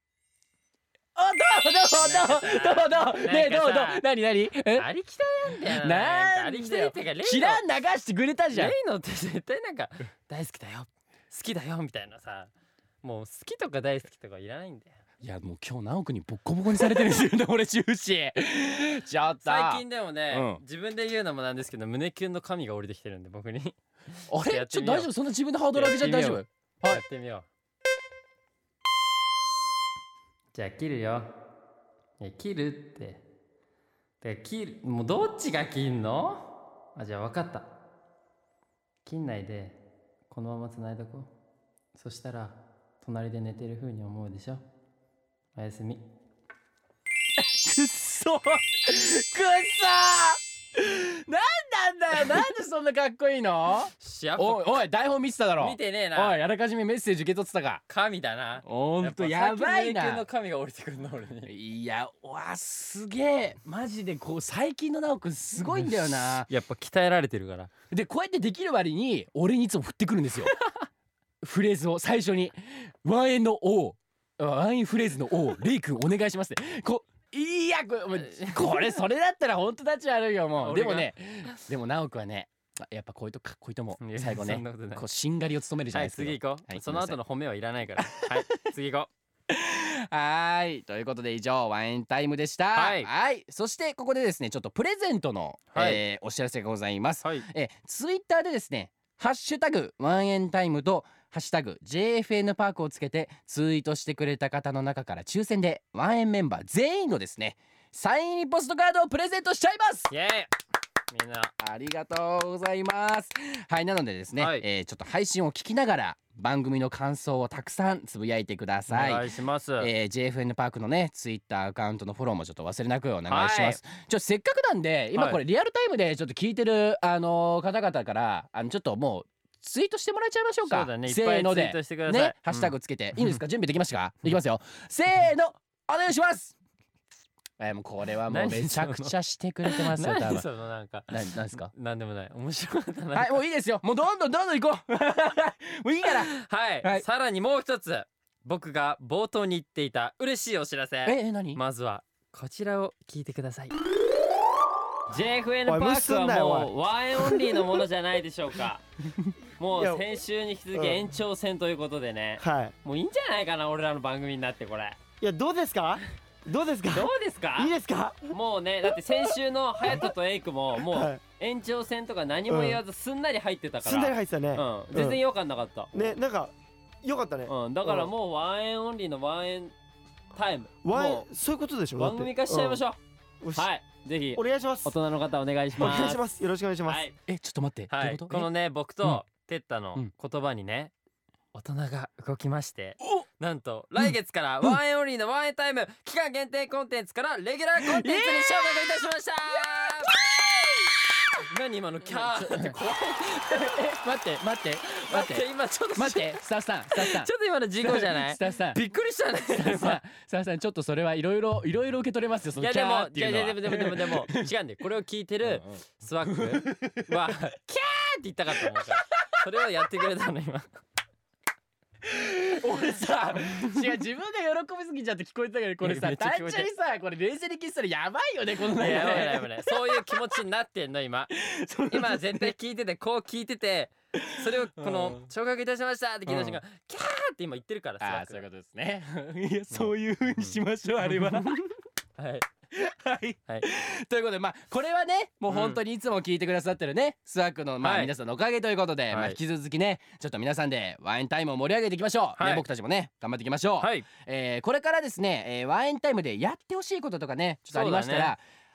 あどうどうどうどうどうねえどうどう何何えありきたりなんだよな。んかありきたりっていうか、レイの。キラ流してくれたじゃんレイのって絶対な んか、大好きだよ。好きだよみたいなさ。もう好きとか大好きとかいらないんだよ。いやもう今日直くにボッコボコにされてるんですよね俺終始ちょっと最近でもね、うん自分で言うのもなんですけど、胸キュンの神が降りてきてるんで、僕に。あれやっちてょっみとよう大丈夫そんな自分でハードル上げちゃって大丈や夫っやってみよう。じゃあ切るよ。いや切るって。てか切る、もうどっちが切んのあ、じゃあ分かった。切んないで、このまま繋いどこう。そしたら、隣で寝てる風に思うでしょ。おやすみ。くっそくっそーなんなんだよなんでそんなかっこいい のやっおいおい台本見てただろ見てねえおな。いあらかじめメッセージ受け取ってたか神だな。ほんとやばいやっぱさっきの迷宮なの神が降りてくるの俺に。いやわすげえマジでこう最近の直くんすごいんだよな やっぱ鍛えられてるから。でこうやってできる割に俺にいつも振ってくるんですよ フレーズを最初にワンエンの王あワンエンフレーズの王レイ君お願いしますってこいやこれもうこれそれだったら本当たち悪いよもうで俺がもねでも直くはねやっぱこういうとこかっこいいと思いうや最後 そんねなことないこうしんがりを務めるじゃはないいですか次行こう、はいその後の褒めはいらないからはい次行こはーいということで以上ワインタイムでしたはいそしてここでですねちょっとプレゼントの、はいえーお知らせがございますうはいえツイッター Twitter でですね「ハッシュタグワンエンタイム」と「ハッシュタグ #JFN パーク」をつけてツイートしてくれた方の中から抽選でワンエンメンバー全員のですねサイン入りポストカードをプレゼントしちゃいますイエーイみんなありがとうございますはいなのでですね、はいえーちょっと配信を聞きながら番組の感想をたくさんつぶやいてくださいお願いします、えー JFN パークのねツイッターアカウントのフォローもちょっと忘れなくお願いします、ちょせっかくなんで今はいこれリアルタイムでちょっと聞いてる、あのー方々からあのちょっともうツイートしてもらいちゃいましょうかそうだねいっせぱーいツイのーでトしてください、ねハッシュタグつけ て、いいですか準備できましたかできますよせーのお願いしますえーもうこれはもう何めちゃくちゃしてくれてますよ多何分そのなんかななんですかなんでもない面白かったなはいもういいですよもうどんどんどんどん行こ うもういいからはい、はいさらにもう一つ僕が冒頭に言っていた嬉しいお知らせええ何、まずはこちらを聞いてください JFN パおい無視ークすんなよはもうワンエンオンリーのものじゃないでしょ うかもいうや先週に引き続うんき延長戦ということでね、はい。もういいんじゃないかな俺らの番組になってこれいや、どうですか。どうですか。どうですかいいですか。もうねだって先週の隼人とエイクもも はうい延長戦とか何も言わずすんなり入ってたかすんなりら、入ってたね。うん、全然違和感なかった、ね、なんか。よかったね。うん、だからもうワンエンオンリーのワンエンタイムワもン、そういうことでしうょ番組化しちゃいましょょう、うん。よしはいぜひお願いします。大お人の方お願いします願いします。よろしくお願いしますは。い、えちょっと待って、はどういいうこことのね僕とテッタのうん言葉にね、大人が動きましておなんと来月からワンエンオンリーのワンエンタイム期間限定コンテンツからレギュラーコンテンツに昇格いたしました何今のキャ ーって怖い待って待って待待っってて今ちょっと待ってスタッフさんスタッフさんちょっと今の事故じゃないスタッフ さんびっく りしたねスタッフさんスタッフさんちょっとそれはいろいろいろいろ受け取れますよそいのやキでャーもっていやいういのはやでもでもでもでも 違うんだよこれを聞いてるうんうんスワックはキャーって言ったかったもん俺それをやってくれたの今俺さ違う自分が喜びすぎちゃって聞こえてたけどこれさめっちゃ単聞こ純えにてさこれ冷静に聞いてたらやばいよねこのい中やでやばいやばいやばいそういう気持ちになってんの今今絶対聞いててこう聞いててそれをこのう「昇格いたしました」って聞いた瞬間う「キャー!」って今言ってるからああスそういうワッことですねいやそういう風にしましょうあれはクはいはい、はいということでまあこれはねもううん本当にいつも聞いてくださってるね、スワックのまあ、はい皆さんのおかげということで、まはあい引き続きねちょっと皆さんでワインタイムを盛り上げていきましょう、はいね僕たちもね頑張っていきましょう、はいえーこれからですね、えーワインタイムでやってほしいこととかねちょっとありましたそうだら、